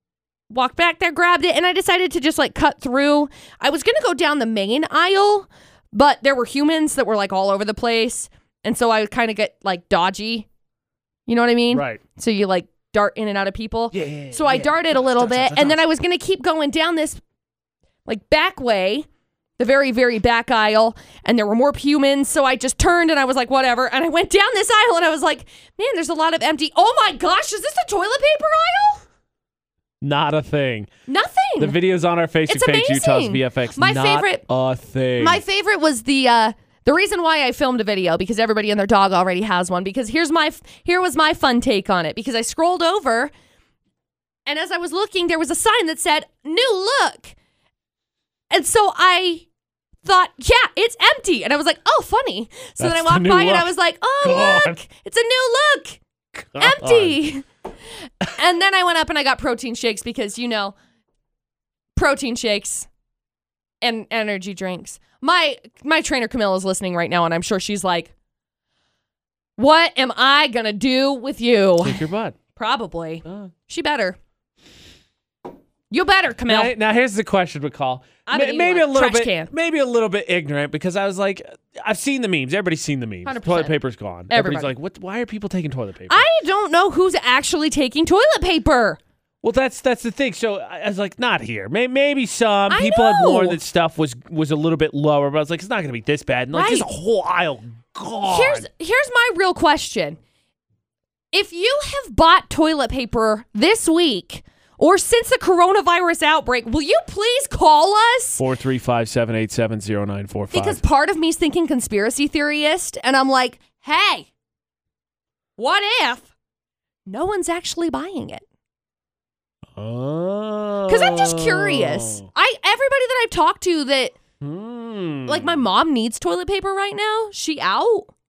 walked back there, grabbed it, and I decided to just like cut through. I was gonna go down the main aisle, but there were humans that were like all over the place, and so I kind of get like dodgy. You know what I mean? Right. So you like dart in and out of people. Yeah. So I darted a little bit, and then I was gonna keep going down this like back way, the very very back aisle, and there were more humans. So I just turned and I was like, whatever, and I went down this aisle, and I was like, man, there's a lot of empty. Oh my gosh, is this a toilet paper aisle? Not a thing. Nothing. The video's on our Facebook It's page, Utah's amazing. VFX. My Not favorite- A thing. My favorite was the uh, the reason why I filmed a video because everybody and their dog already has one. Because here's my f- here was my fun take on it because I scrolled over, and as I was looking, there was a sign that said "New Look," and so I thought, "Yeah, it's empty," and I was like, "Oh, funny." So That's then I the walked new by and look. I was like, "Oh, God. look, it's a new look." empty. and then I went up and I got protein shakes because you know, protein shakes and energy drinks. My my trainer Camille is listening right now, and I'm sure she's like, "What am I gonna do with you?" Kick your butt. Probably. Uh. She better. You better, Camille. Now, now here's the question, McCall. I'm Ma- gonna eat maybe one. a little Trash bit, can. maybe a little bit ignorant because I was like, I've seen the memes. Everybody's seen the memes. 100%. Toilet paper's gone. Everybody's Everybody. like, what? Why are people taking toilet paper? I don't know who's actually taking toilet paper. well, that's that's the thing. So I I was like, not here. May- Maybe some I people had know. warned that stuff was was a little bit lower, but I was like, it's not going to be this bad. And like, there's a Right. whole aisle God. Here's here's my real question. If you have bought toilet paper this week or since the coronavirus outbreak, will you please call us? Four three five seven eight seven zero nine four five. Because part of me's thinking conspiracy theorist, and I'm like, hey, what if no one's actually buying it? oh. Because I'm just curious. I everybody that I've talked to that Hmm. like my mom needs toilet paper right now. She out.